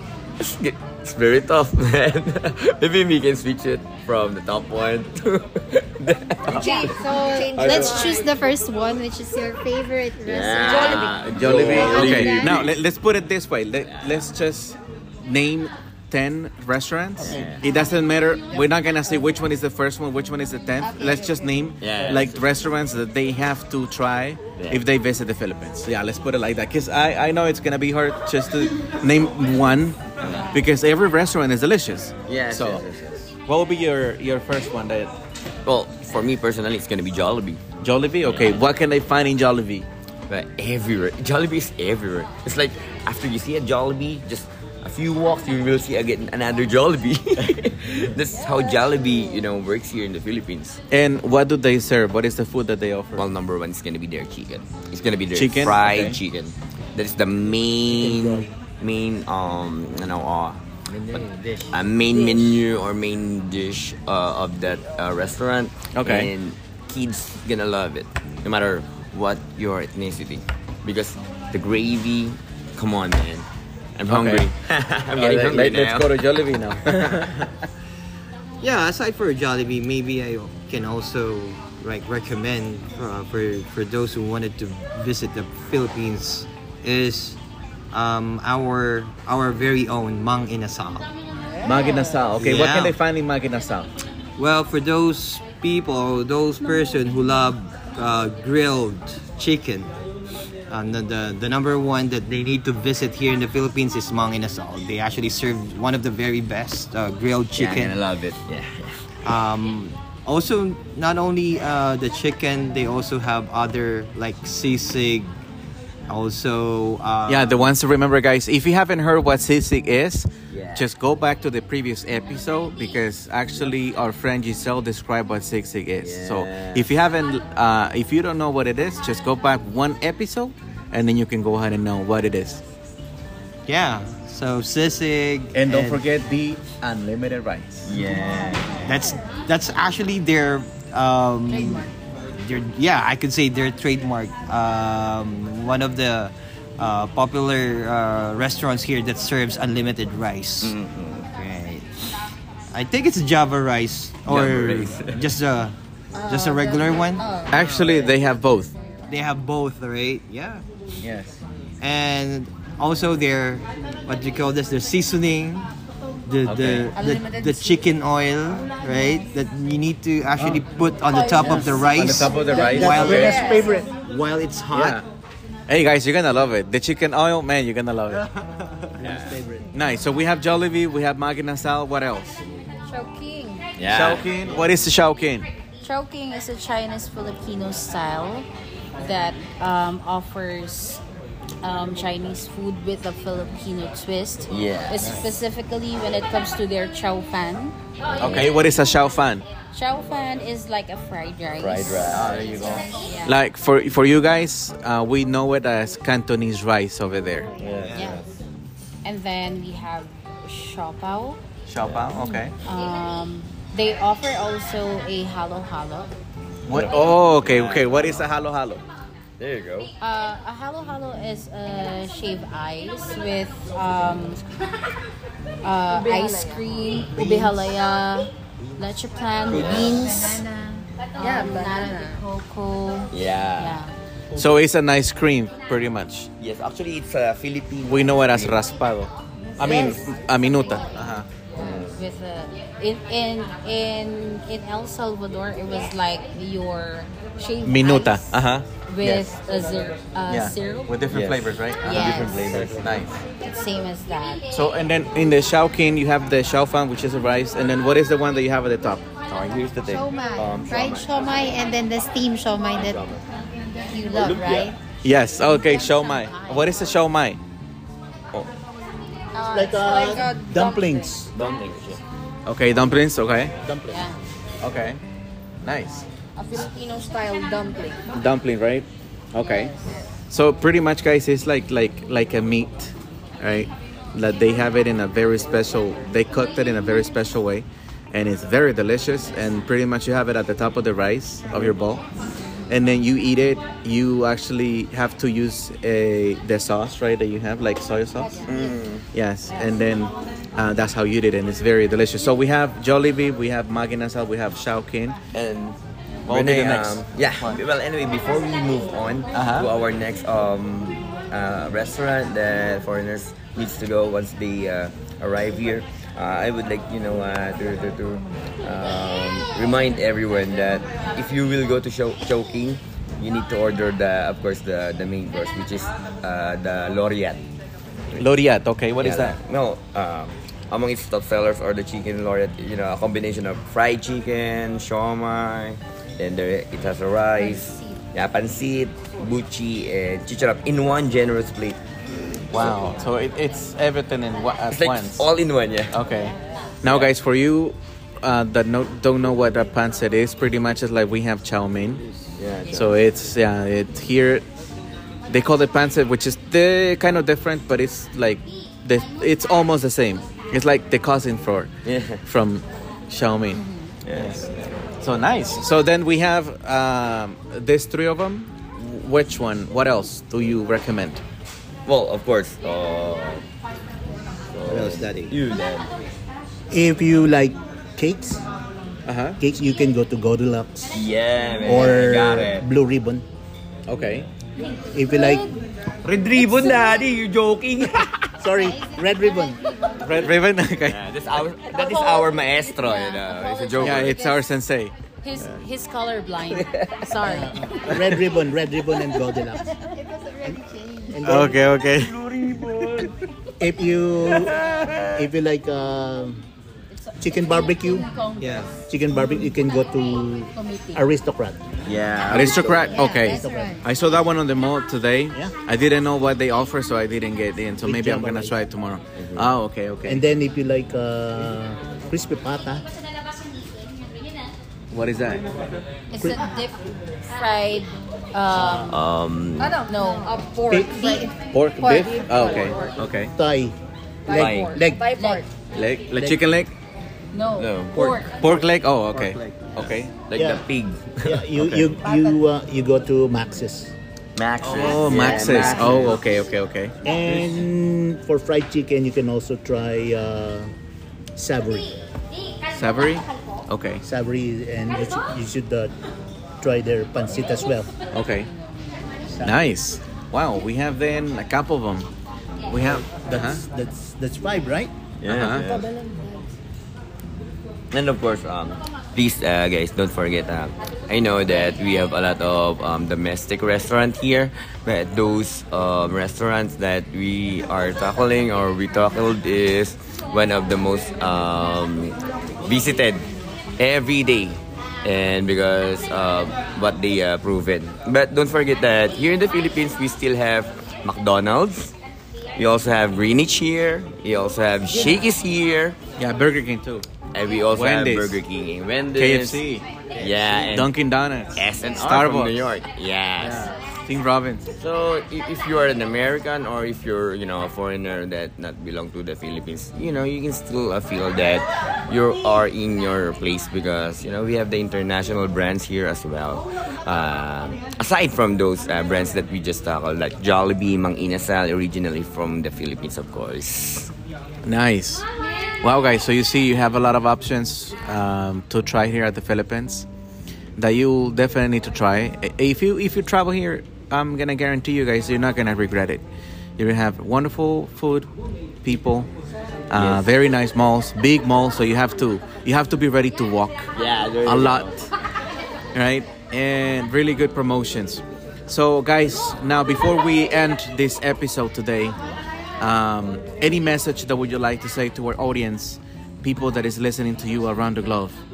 It's, get- it's very tough, man. Maybe we can switch it from the top one to the Change, so, change Let's choose the first one, which is your favorite restaurant. yeah. Jollibee. Okay. Jollibee. Now let, us put it this way. Let, Let's just name ten restaurants. It doesn't matter. We're not gonna say which one is the first one, which one is the tenth. Okay, let's okay, just name Yeah, yeah. like restaurants that they have to try Yeah. if they visit the Philippines. Yeah, let's put it like that. Cause I I know it's gonna be hard just to name one because every restaurant is delicious. Yes, So yes, yes, yes. what would be your your first one? That Well, for me personally, it's gonna be Jollibee. Jollibee. Okay. What can they find in Jollibee? But everywhere, Jollibee is everywhere. It's like after you see a Jollibee, just a few walks, you will see again another Jollibee. That's how Jollibee, you know, works here in the Philippines. And what do they serve? What is the food that they offer? Well, number one is gonna be their chicken. It's gonna be their Chicken? fried Okay. chicken. That is the main, main, um, you know, uh, a main menu or main dish uh, of that uh, restaurant. Okay. And kids gonna love it, no matter what your ethnicity, because the gravy. Come on, man. I'm hungry. I'm getting hungry now. us go to Jollibee now. Yeah, aside for Jollibee, maybe I can also like recommend uh, for for those who wanted to visit the Philippines is um, our our very own Mang Inasal. Maginasal. Okay, what Yeah. can they find in Maginasal? Well, for those people, those person who love uh, grilled chicken, um, the, the the number one that they need to visit here in the Philippines is Mang Inasal. They actually serve one of the very best uh, grilled Yeah, I'm chicken. gonna love it. Yeah. Um, also, not only uh, the chicken, they also have other like sisig. Also, uh, Yeah, the ones to remember, guys. If you haven't heard what sisig is, Yeah. just go back to the previous episode because actually our friend Giselle described what sisig is. So Yeah. if you haven't, uh, if you don't know what it is, just go back one episode and then you can go ahead and know what it is. yeah. So sisig, And don't forget the unlimited rice. Yeah. that's that's actually their um, their yeah, I could say their trademark. Um, one of the uh, popular uh, restaurants here that serves unlimited rice. Mm-hmm. Right. I think it's Java rice or Java rice. just a just a regular one. Actually, they have both. They have both, right? Yeah. Yes. And also their what do you call this? Their seasoning, the the, the Unlimited the chicken oil, right? That you need to actually put on the top of the rice. Oh. On the top of the rice. Wild okay. That's rice. favorite. while it's Yeah. hot. Hey guys, you're gonna love it. The chicken oil, man, you're gonna love it. favorite. Nice. So we have Jollibee, we have Maggie Nasal. What else? Choking. Yeah. Shaokin. What is the Shaokin? Choking is a Chinese Filipino style that um, offers um, Chinese food with a Filipino twist. Yeah. Specifically when it comes to their chow fan. Okay, what is a Shao Fan? Chow fan is like a fried rice. Fried rice. There you go. Yeah. Like for for you guys, uh, we know it as Cantonese rice over there. yeah. And then we have Shopao. Shao Pao, okay. Um, they offer also a halo halo. What? Oh, okay, okay. What is a halo halo? There you go. Uh, a halo halo is uh, shaved ice with um, uh, ice cream, ube halaya, leche plan, beans, Yeah, um, banana de coco. Yeah. Yeah. So it's an ice cream, pretty much. Yes, actually it's a Philippine. We know it as raspado. I mean, a minuta. Uh-huh. With the in in in in El Salvador, it was like your shaved Minuta. ice Uh huh. with a zero, uh, syrup. With different Yes. flavors, right? Uh-huh. Yes. Different Oh, flavors. Nice. It's same as that. So and then in the Shaokin you have the Shaofan, which is a rice, and then what is the one that you have at the top? Oh, here's the thing. Shomai, Um, fried shomai, and then the steamed shomai that you love, right? Yes. Okay, Shaomai. What is the Shaomai? Uh, Oh Like, uh, like a dumplings. dumpling. Okay, dumplings. Okay. Dumplings. yeah. Okay. Nice. A Filipino style dumpling. Dumpling, right? Okay. So pretty much, guys, it's like like like a meat, right? That they have it in a very special. They cooked it in a very special way, and it's very delicious. And pretty much, you have it at the top of the rice of your bowl, and then you eat it. You actually have to use a the sauce, right? That you have like soy sauce. Mm. Yes, and then uh, that's how you did it, and it's very delicious. So we have Jollibee, we have Maggi Nasal, we have Shaokin. And What would be Renee, the next um, yeah. Well, anyway, before we move on Uh-huh. to our next um, uh, restaurant that foreigners needs to go once they uh, arrive here, uh, I would like you know uh, to, to, to um, remind everyone that if you will go to Shou- Chowking, you need to order the of course the, the main course, which is uh, the loriat. Loriat. Okay, what What is is that? No, um, among its top sellers are the chicken loriat, you know, a combination of fried chicken, shawmai, then there, it has a rice, yeah, pancit, buchi, and chicharap in one generous plate. Wow. So it, it's everything in one at It's like once. all in one, yeah. okay. Now, guys, for you uh, that no, don't know what a pancit is, pretty much it's like we have chow mein. Yeah, So it's yeah, it here they call it pancit, which is the kind of different, but it's like the it's almost the same. It's like the cousin for Yeah. from chow mein. yes. So nice. So then we have um, these three of them. Which one? What else do you recommend? Well, of course. Uh, What else, Daddy? you then. If you like cakes, Uh huh. cakes you can go to Goldilocks Yeah, man. or got it. Blue Ribbon. Okay. If you like, Red ribbon, daddy. You joking? sorry, Red Ribbon. Red Raven. Okay. yeah, that's our that is our maestro. You know, it's a joke. Yeah, it's our sensei. His his color blind. Sorry. Red Ribbon, Red Ribbon, and Goldilocks. It was already changed. And then Okay, okay. if you if you like um chicken barbecue, Yeah. chicken barbecue, you can go to Aristocrat. yeah. Aristocrat. Okay. That's right. I saw that one on the mall today. Yeah. I didn't know what they offer, so I didn't get in. So With maybe I'm gonna try it jambalaya. tomorrow. Oh, okay, okay. Mm-hmm. And then if you like uh, crispy pata, what is that? It's a deep fried um Um. I don't No. know. A pork. Pig. Like, Pork Pork. beef. Oh, okay, okay. Thai, by Leg. pork. Leg. By pork. Leg, like chicken leg, no, No. pork. pork leg. Oh, okay, leg. okay. Like Yeah. the pig. yeah, you you you uh, you go to Max's. Max's. Oh, Yeah, Max's. Oh, okay, okay, okay. And for fried chicken, you can also try uh, savory. Savory. Okay, Savory, and you should, you should uh, try their pancit as well. okay. Nice. Wow, we have then a couple of them. We have. That's that's that's five, right? Yeah, Uh-huh. yeah. And of course, um, please, uh, guys, don't forget. Um, I know that we have a lot of um, domestic restaurant here, but those um, restaurants that we are tackling or we tackled is one of the most um, visited every day, and because of what they uh, proven. But don't forget that here in the Philippines, we still have McDonald's. We also have Greenwich here. We also have Shakey's here. Yeah, Burger King too. And we also Wendy's. have Burger King, and Wendy's, KFC, yeah, and Dunkin' Donuts, SNR Starbucks. from New York. Yes. Tim Robbins. So i- if you are an American or if you're you know a foreigner that not belong to the Philippines, you know you can still uh, feel that you are in your place because you know we have the international brands here as well. Uh, aside from those uh, brands that we just tackled, like Jollibee, Mang Inasal, originally from the Philippines, of course. Nice. Wow, guys. So you see, you have a lot of options um, to try here at the Philippines that you definitely need to try. I- If you if you travel here, I'm gonna guarantee you guys, you're not gonna regret it. You're gonna have wonderful food, people, uh, very nice malls, big malls. So you have to you have to be ready to walk Yeah, there a you lot, go. right? And really good promotions. So, guys, now before we end this episode today, um, any message that would you like to say to our audience, people that is listening to you around the globe?